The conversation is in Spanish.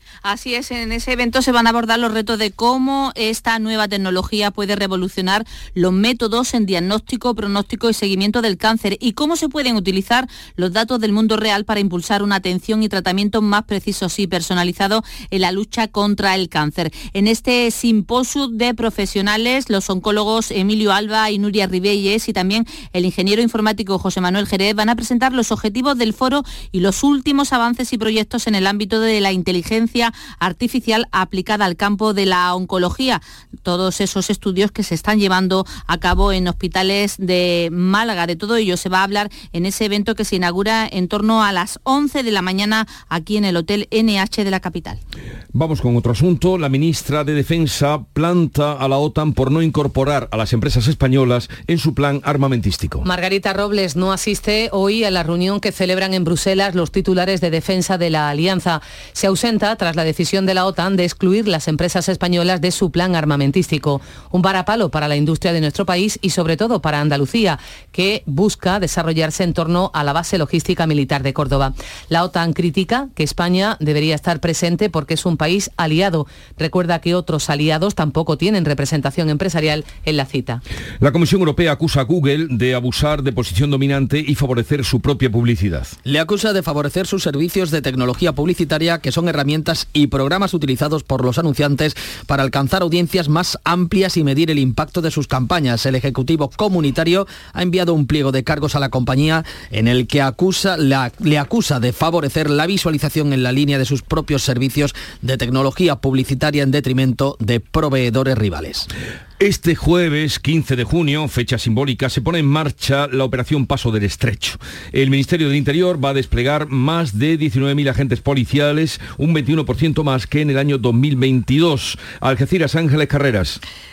Así es, en ese evento se van a abordar los retos de cómo esta nueva tecnología puede revolucionar los métodos en diagnóstico, pronóstico y seguimiento del cáncer y cómo se pueden utilizar los datos del mundo real para impulsar una atención y tratamiento más precisos y personalizados en la lucha contra el cáncer. En este simposio de profesionales, los oncólogos Emilio Alba y Nuria Ribelles y también el ingeniero informático José Manuel Jerez van a presentar los objetivos del foro y los últimos avances y proyectos en el ámbito de la inteligencia artificial aplicada al campo de la oncología. Todos esos estudios que se están llevando a cabo en hospitales de Málaga. De todo ello se va a hablar en ese evento que se inaugura en torno a las 11 de la mañana aquí en el Hotel NH de la capital. Vamos con otro asunto. La ministra de Defensa planta a la OTAN por no incorporar a las empresas españolas en su plan armamentístico. Margarita Robles no asiste hoy a la reunión que celebran en Bruselas los titulares de defensa de la alianza. Se ausenta tras la decisión de la OTAN de excluir las empresas españolas de su plan armamentístico. Un varapalo para la industria de nuestro país y sobre todo para Andalucía, que busca desarrollarse en torno a la base logística militar de Córdoba. La OTAN critica que España debería estar presente porque es un país aliado. Recuerda que otros aliados tampoco tienen representación empresarial en la cita. La Comisión Europea acusa a Google de abusar de posición dominante y favorecer su propia publicidad. Le acusa de favorecer sus servicios de tecnología publicitaria que son herramientas y programas utilizados por los anunciantes para alcanzar audiencias más amplias y medir el impacto de sus campañas. El Ejecutivo Comunitario ha enviado un pliego de cargos a la compañía en el que acusa, le acusa de favorecer la visualización en la línea de sus propios servicios de tecnología publicitaria en detrimento de proveedores rivales. Este jueves 15 de junio, fecha simbólica, se pone en marcha la operación Paso del Estrecho. El Ministerio del Interior va a desplegar más de 19.000 agentes policiales, un 21% más que en el año 2022. Algeciras Ángeles Carreras.